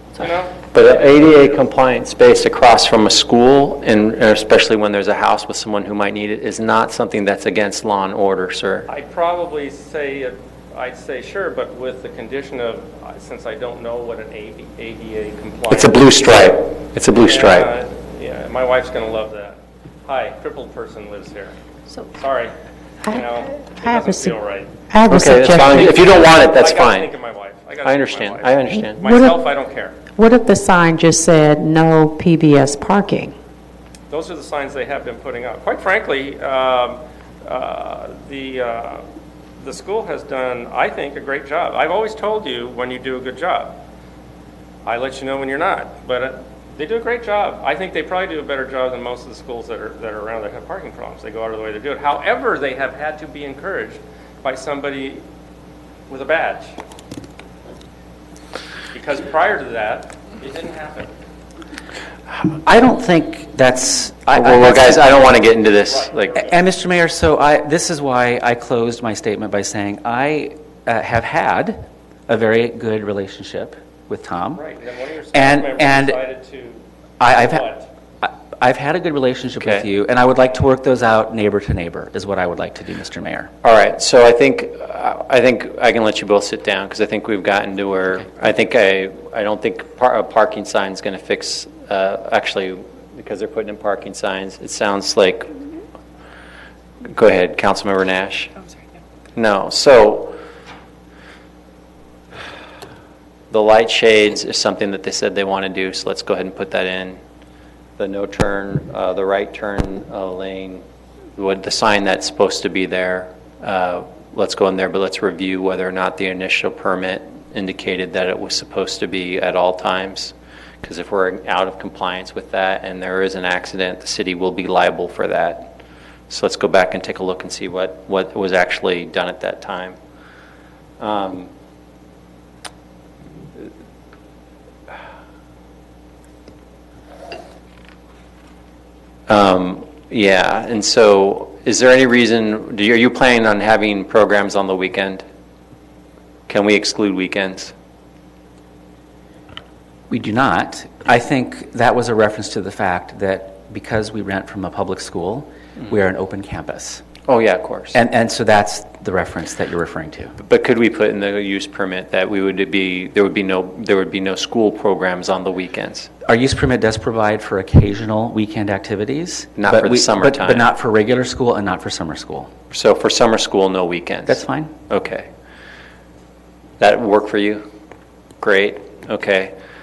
you know? But an ADA compliant space across from a school, and and especially when there's a house with someone who might need it, is not something that's against law and order, sir. I'd probably say, it- I'd say sure, but with the condition of, uh, since I don't know what an AV ADA compliant. It's a blue stripe. It's a blue Yeah, stripe. Yeah, my wife's going to love that. Hi, crippled person lives here. So- Sorry, you I- know, it I have a doesn't su- feel right. I have a Okay, that's fine. If you suggestion. don't want it, that's I gotta think fine. of my wife. gotta I think of my understand, wife. I understand. What if- Myself, I don't care. What if the sign just said, "No PBS parking"? Those are the signs they have been putting up. Quite frankly, um, uh, the, uh, the school has done, I think, a great job. I've always told you when you do a good job. I let you know when you're not, but uh, they do a great job. I think they probably do a better job than most of the schools that are, that are around that have parking problems. They go out of the way to do it. However, they have had to be encouraged by somebody with a badge. Because prior to that, it didn't happen. I don't think that's. I, I- Well, well, that's- guys, I don't want to get into this, like, And Mr. Mayor, so I, this is why I closed my statement by saying I uh, have had a very good relationship with Tom. Right, and then one of your staff And- and- members decided to I, I've, ha- What? I- I've had a good relationship with Okay. you, and I would like to work those out neighbor to neighbor, is what I would like to do, Mr. Mayor. all right, so I think, I think I can let you both sit down, because I think we've gotten to where, I think I, I don't think par- a parking sign's going to fix, uh, actually, because they're putting in parking signs, it sounds like, go ahead, Councilmember Nash. No, so the light shades is something that they said they want to do, so let's go ahead and put that in. The no turn, uh, the right turn uh, lane, what, the sign that's supposed to be there, uh, let's go in there, but let's review whether or not the initial permit indicated that it was supposed to be at all times. Because if we're out of compliance with that and there is an accident, the city will be liable for that. So let's go back and take a look and see what, what was actually done at that time. Um, um, Yeah, and so is there any reason, do you- are you planning on having programs on the weekend? Can we exclude weekends? We do not. I think that was a reference to the fact that because we rent from a public school, Mm-hmm. we are an open campus. Oh, yeah, of course. And, and so that's the reference that you're referring to. But could we put in the use permit that we would be, there would be no, there would be no school programs on the weekends? Our use permit does provide for occasional weekend activities. Not but for the we- but- summertime. But not for regular school and not for summer school. So for summer school, no weekends? That's fine. Okay. That work for you? Great, okay.